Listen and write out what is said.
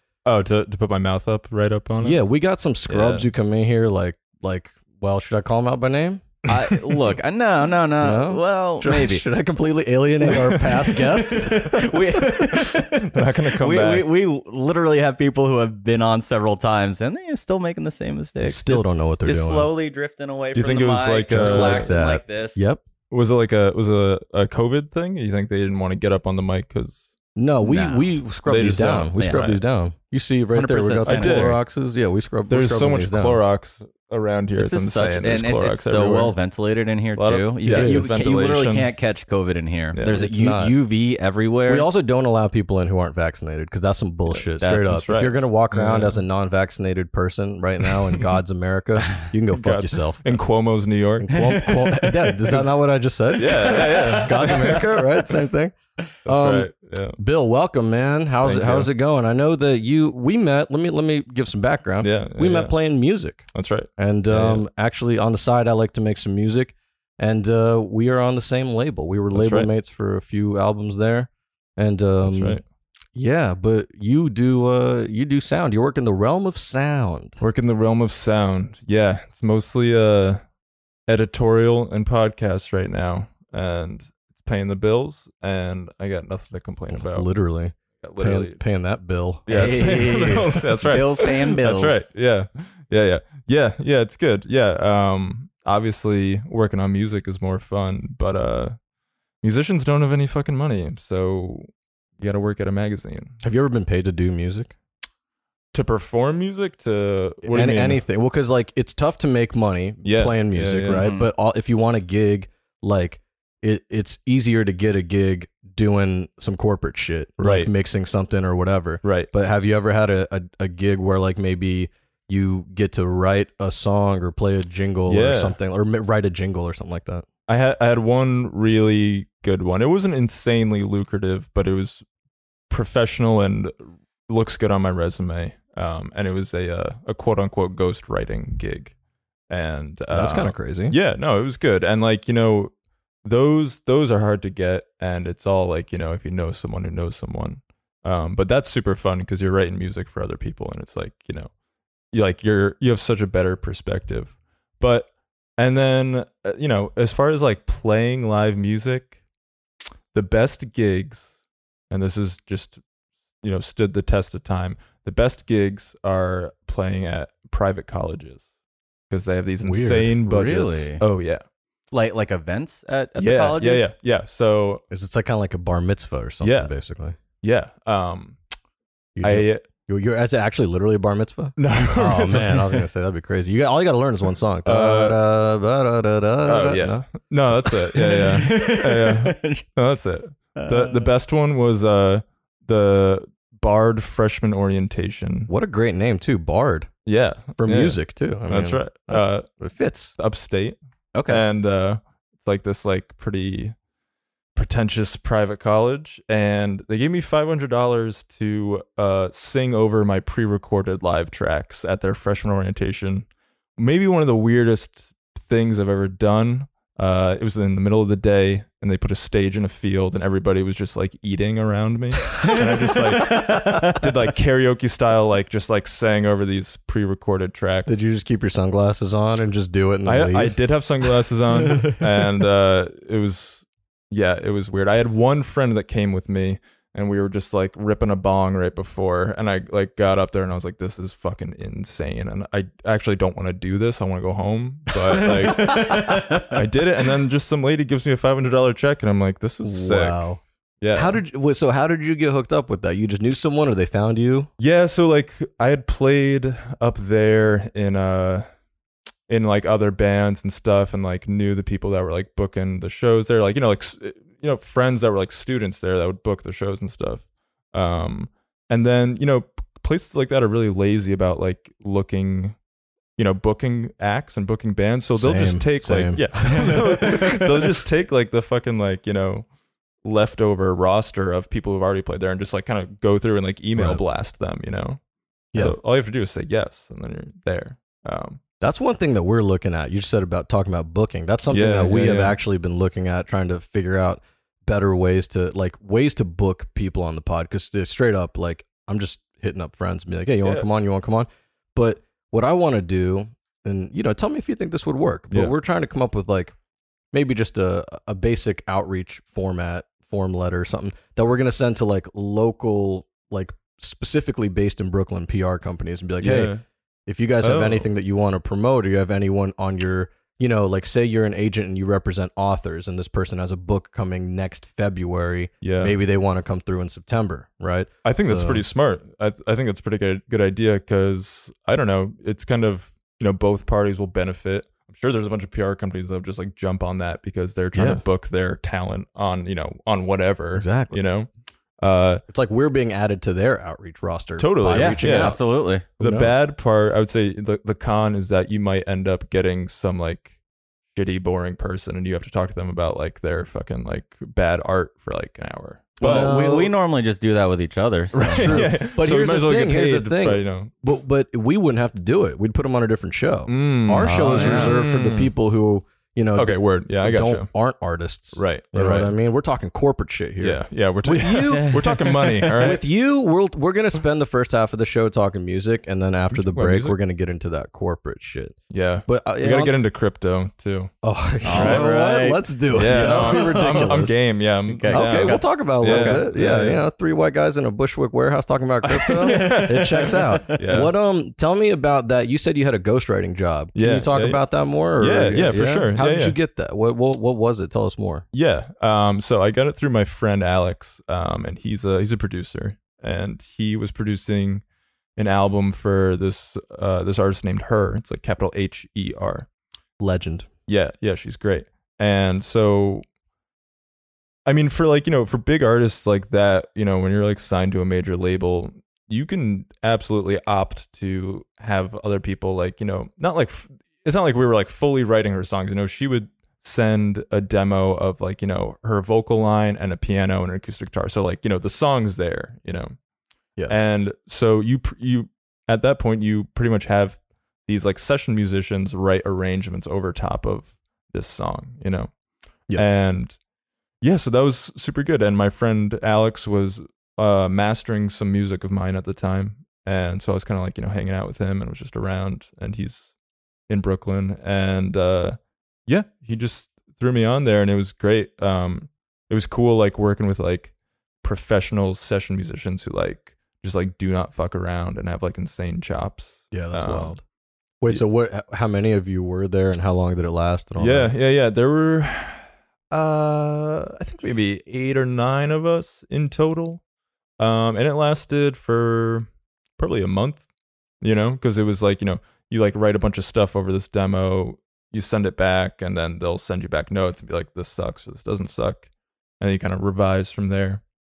Oh, to, to put my mouth up, right up on it? Yeah, we got some scrubs who come in here like like well, should I call them out by name? I, look, I, no, no, no. No? Well, Should I- maybe should I completely alienate our past guests? we, They're not going to come we, back. we we literally have people who have been on several times and they're still making the same mistakes. Still just, don't know what they're just doing. slowly drifting away. Do you from think the it was mic, like, just uh, relaxing that? like this? Yep. was it like a was it a, a COVID thing? You think they didn't want to get up on the mic because No, we No. we scrub They these just down. don't. We Yeah. scrub these down. You see right there, we 100% got the sanitary. Cloroxes. Yeah, we scrub. we're there's so scrubbing much these down. Clorox around here? This It's is such, insane. and There's it's, Clorox it's so everywhere. well ventilated in here too. Lot of- you, yeah, can- you, it's can- you literally ventilation. can't catch COVID in here. Yeah, There's a it's U, not. UV everywhere. We also don't allow people in who aren't vaccinated because that's some bullshit. That's Straight up, right. if you're gonna walk around Yeah. as a non-vaccinated person right now in God's America, you can go fuck God. yourself. in Cuomo's New York. Quote, quote, yeah, is that not what I just said? yeah, yeah, yeah. God's America, right? Same thing. That's Um, right. Yeah. Bill, welcome, man. How's Thank it? you. How's it going? I know that you we met. Let me let me give some background. Yeah, we yeah, met yeah. playing music, That's right. and Yeah, yeah. um, actually on the side, I like to make some music, and uh, we are on the same label. We were That's label right. mates for a few albums there, and um, That's right. yeah, but you do uh, you do sound. You work in the realm of sound. Work in the realm of sound. Yeah, it's mostly uh, editorial and podcast right now, and it's paying the bills. And I got nothing to complain about. Literally, Literally, Paying, paying that bill. Yeah, it's paying the Hey. bills. That's right. Bills paying bills. That's right. Yeah. Yeah, yeah. Yeah, yeah, it's good. Yeah. Um obviously working on music is more fun, but uh musicians don't have any fucking money. So you got to work at a magazine. Have you ever been paid to do music? to perform music to what do you Any, mean? anything. Well, because like it's tough to make money Yeah, playing yeah, music, yeah. right? Mhm. But all, if you want a gig, like it, it's easier to get a gig doing some corporate shit, Right. Like mixing something or whatever. Right. But have you ever had a, a, a gig where like maybe you get to write a song or play a jingle Yeah. or something, or m- write a jingle or something like that? I had I had one really good one. It wasn't insanely lucrative, but it was professional and looks good on my resume. Um, and it was a uh, a quote unquote ghost writing gig, and uh, That's kind of crazy. yeah, no, it was good. And like you know, those those are hard to get, and it's all like you know if you know someone who knows someone. Um, but that's super fun because you're writing music for other people, and it's like you know, you like you're you have such a better perspective. But and then uh, you know, as far as like playing live music, the best gigs, and this is just you know stood the test of time. The best gigs are playing at private colleges because they have these Weird. insane budgets. Really? Oh yeah, like like events at, at yeah, the colleges. yeah, yeah, yeah. So It's, it's like kind of like a bar mitzvah or something, Yeah. basically. yeah, um, You do- I uh, you're, you're it's actually literally a bar mitzvah. no. Oh man, I was gonna say that'd be crazy. You got all you got to learn is one song. Da-da, ba-da-da-da-da. Uh, Oh, yeah. No? no, that's it. Yeah, yeah, Yeah, no, that's it. the Uh. The best one was uh the Bard freshman orientation. What a great name too, Bard Yeah, for yeah, music too. I mean, That's right. that's- uh, It fits. upstate. Okay. And uh, it's like this like pretty pretentious private college, and they gave me five hundred dollars to uh, sing over my pre-recorded live tracks at their freshman orientation. Maybe one of the weirdest things I've ever done. Uh, it was in the middle of the day, and they put a stage in a field, and everybody was just like eating around me, and I just like did like karaoke style, like just like sang over these pre-recorded tracks. Did you just keep your sunglasses on and just do it and then leave? I, I did have sunglasses on, and uh, it was yeah, it was weird. I had one friend that came with me, and we were just like ripping a bong right before, and I like got up there and I was like, "This is fucking insane," and I actually don't want to do this. I want to go home, but like I did it, and then just some lady gives me a five hundred dollar check, and I'm like, "This is sick." Wow. Yeah, How did you, wait, so? How did you get hooked up with that? You just knew someone, or they found you? Yeah, so like I had played up there in uh in like other bands and stuff and like knew the people that were like booking the shows there like you know like s- you know friends that were like students there that would book the shows and stuff. Um and then you know p- places like that are really lazy about like looking you know booking acts and booking bands so they'll Same, just take same. like yeah they'll just take like the fucking like you know leftover roster of people who've already played there and just like kind of go through and like email Right. blast them, you know? Yeah. So all you have to do is say yes and then you're there. Um, That's one thing that we're looking at. You said about talking about booking. That's something Yeah, that we yeah, have yeah. actually been looking at, trying to figure out better ways to like ways to book people on the pod. Because straight up, like I'm just hitting up friends and be like, "Hey, you want to Yeah. come on? You want to come on?" But what I want to do, and you know, tell me if you think this would work. But Yeah. we're trying to come up with like maybe just a a basic outreach format, form letter, or something that we're gonna send to like local, like specifically based in Brooklyn PR companies and be like, "Hey." yeah. If you guys have Oh. anything that you want to promote, or you have anyone on your, you know, like say you're an agent and you represent authors, and this person has a book coming next February, Yeah. maybe they want to come through in September, right? I think that's So- pretty smart. I, th- I think that's a pretty good, good idea because I don't know. It's kind of, you know, both parties will benefit. I'm sure there's a bunch of PR companies that would just like jump on that because they're trying Yeah. to book their talent on, you know, on whatever, Exactly. you know? Uh, It's like we're being added to their outreach roster. Totally, by yeah, reaching yeah, out. absolutely. Who the knows? bad part, I would say, the, the con is that you might end up getting some like shitty, boring person, and you have to talk to them about like their fucking like bad art for like an hour. Well, Well- we, we normally just do that with each other. So. true. But so we here's might the as well get thing, here's paid, the thing. but, you know, But but we wouldn't have to do it. We'd put them on a different show. Mm. Our show Oh, is yeah. reserved for the Mm. people who, you know, Okay, word. Yeah, I got don't you. aren't artists. Right, You know right. what I mean? We're talking corporate shit here. Yeah, yeah. We're With talking. you- we're talking money. All right. With you, we're we're gonna spend the first half of the show talking music, and then after the Well, break, music. we're gonna get into that corporate shit. yeah. But uh, We gotta get into crypto too. Oh, you All know what? right. Let's do it. Yeah, no, That would I'm, be I'm- ridiculous. I'm game. Yeah, I'm Okay. Okay, down. we'll talk about it a little Yeah. bit. Yeah, Yeah. you know, three white guys in a Bushwick warehouse talking about crypto. it checks out. Yeah. What um? Tell me about that. You said you had a ghostwriting job. Can Yeah, you talk yeah. about that more? or- Yeah, yeah, for sure. How Yeah, did yeah. you get that? What, what what was it? Tell us more. Yeah. Um. So I got it through my friend Alex. Um. And he's a he's a producer, and he was producing, an album for this uh, this artist named Her. It's like capital H E R. Legend. Yeah, yeah, she's great. And so I mean for like, you know, for big artists like that, you know, when you're like signed to a major label, you can absolutely opt to have other people like, you know, not like f- it's not like we were like fully writing her songs. You know, she would send a demo of like, you know, her vocal line and a piano and an acoustic guitar. So like, you know, the song's there, you know. Yeah. And so you pr- you at that point you pretty much have these like session musicians write arrangements over top of this song, you know? Yeah. And yeah, so that was super good. And my friend Alex was uh, mastering some music of mine at the time. And so I was kind of like, you know, hanging out with him and was just around. And he's in Brooklyn. And uh, yeah, he just threw me on there and it was great. Um, it was cool, like working with like professional session musicians who like just like do not fuck around and have like insane chops. Yeah, that's Um, wild. Wait, so what? h- How many of you were there, and how long did it last? And all yeah that? yeah yeah there were uh i think maybe eight or nine of us in total um and it lasted for probably a month you know because it was like you know you like write a bunch of stuff over this demo you send it back and then they'll send you back notes and be like this sucks or this doesn't suck and then you kind of revise from there